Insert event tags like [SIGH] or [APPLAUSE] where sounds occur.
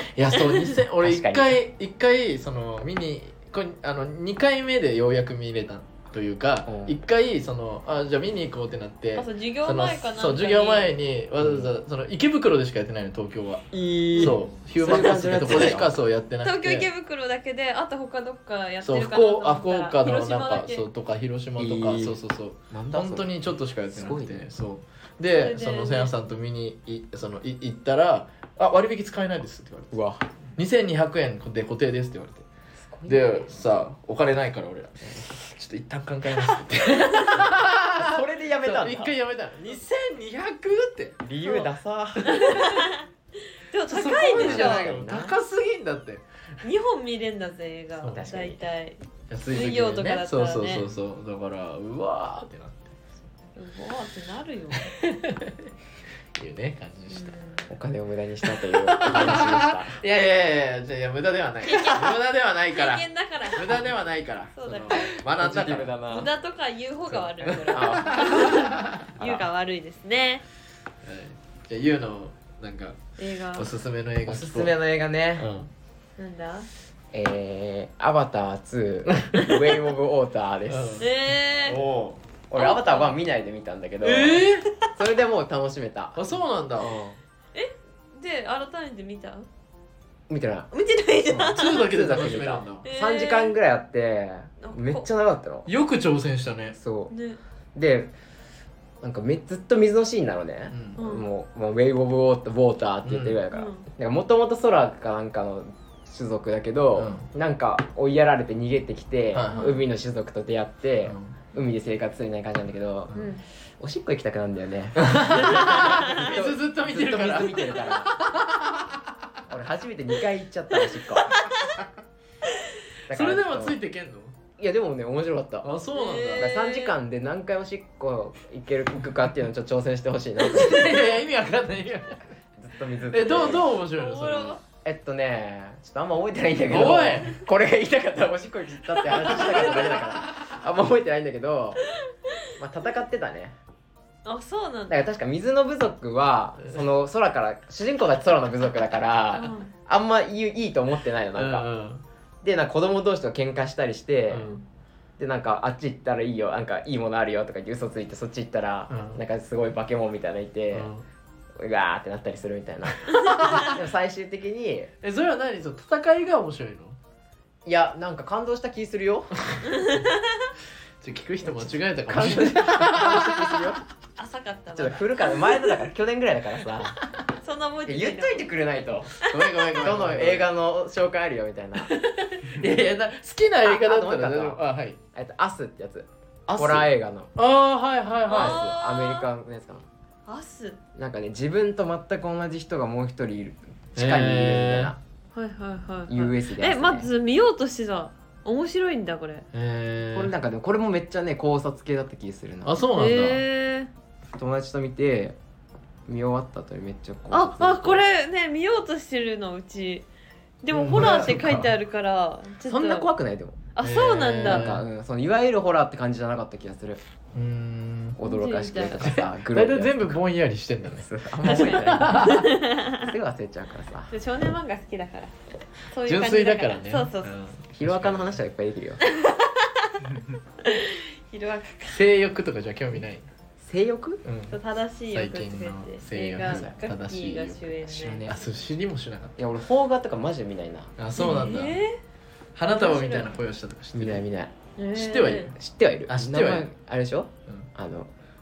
やそう2000俺確1かに回一回その見にこんあの2回目でようやく見れたというか、うん一1回そのあじゃあ見に行こうってなってあそう授業その前かなんかにそう授業前にわざわざその池袋でしかやってないの東京は、いそうヒューマンカスってとこでしかそうやってなく東京池て袋だけであと他どっかやってそうる福かなと思岡あ福ったら岡の広なん島だかけそうとか広島とか、いいそうそうそうなんだそれ本当にちょっとしかやってなすごくいて、ねそうでそそれでのねせやさんと見にいそのい行ったら「あ割引使えないです」って言わうわれて「2200円で固定です」って言われてすごいねでさお金ないから俺ら「ちょっと一旦考えます」ってそれでやめたんだ一回やめたの「2200?」って理由ダサでも高いそこまででしじゃないょよ高すぎんだって2本見れんだぜ映画そう大確かに体安い時水曜とにかだったらねねそうそうそうそうだからうわーってなっうわーってなるよていうね感じでした、お金を無駄にしたというお [LAUGHS] 話でしいやいやいやいやいや無駄ではない [LAUGHS] 無駄ではない経から験だから無駄ではないからそうだの学んだたからだ無な駄とか言う方が悪いこれはあ言うが悪いですねはいじゃあゆうのなんか映画おすすめの映画おすすめのの映画ねなんだえー、アバター2 [LAUGHS] ウェイ・オブ・ウォーターでうんす、えーお俺アバター1見ないで見たんだけど、えそれでもう楽しめたあそうなんだで改めて見た見てな見てないじゃん2だけで楽しめるんだいえー3時間ぐらいあってなんかめっちゃ長かったのよく挑戦したねそねうでなんかめずっと水のシーンなのね、うんうんもうもうウェイ・オブ・ウォーターウォーターって言ってるぐらいだから、うんもともと空かなんかの種族だけど、なんか追いやられて逃げてきて、はいはい海の種族と出会って、海で生活するみたいな感じなんだけど、うんおしっこ行きたくなるんだ [LAUGHS] よね水ずっと見てるからずっと水見てるから俺初めて2回行っちゃったおしっこだそかれらでもついてけんのいやでもね面白かったあそうなんだえだから3時間で何回おしっこ行ける行くかっていうのをちょっと挑戦してほしいなずっいやいや意味わかんないよと水 [LAUGHS] えどううどう面白いおのもそれろえっとねちょっとあんま覚えてないんだけどおいこれが言いたかったらおしっこ行ったって話したかっただけだからあんま覚えてないんだけどまあ戦ってたねあそうなんだだから確か水の部族はその空から主人公が空の部族だから、うんあんまいいいいと思ってないのなんか、でなんか子供同士と喧嘩したりして、うんでなんかあっち行ったらいいよなんかいいものあるよとか言って嘘ついてそっち行ったら、うんなんかすごい化け物みたいなのいて、うんうわーってなったりするみたいなでも最終的にえそれは何その戦いが面白いのいやなんか感動した気するよちょ聞く人間違えたかも感動ししれないた感動した気するよ浅かったちょっとわ古から前のだから去年ぐらいだからさそんな覚えてない言っといてくれないとごめんごめんごめんどの映画の紹介あるよみたいないやいやな好きな映画だったらああ大丈ともう一夫あはいえっと「アスってやつアスホラー映画のあーはいはい「アはあースアメリカのやつかな明日なんかね自分と全く同じ人がもう一人いる地下にいるみたいな、はいはいはいはい US でやつねえまず見ようとしてた面白いんだこれいえこれなんかでもこれもめっちゃね考察系だった気するなあそうなんだ、えー友達と見て見終わった後にめっちゃ考察ああこれね見ようとしてるのうちでもうんホラーって書いてあるからちょっとそんな怖くないでもあそうなんえなんだーか、うん、そのいわゆるホラーって感じじゃなかった気がするうーん驚かし系とかさグロ大い体全部部ぼんやりしてんだね [LAUGHS] あんま覚えて [LAUGHS] ないすぐ忘れちゃうからさ少年漫画好きだからそういう純感粋じだだかかららねそうそうそう、んヒロアカの話はいっぱいできるよ昼は性欲とかじゃ興味ない、性欲うん正しい欲って最近の映画性欲ガッキーが主演正しい欲知らでねあそう死にもしなかっいや俺邦画とかマジで見ないなたあそうなんだ、え花束みたいな声をしたとかして見ないる見ないー知ってはいる知ってはいるあ知ってはいる名前あれでしょうんあの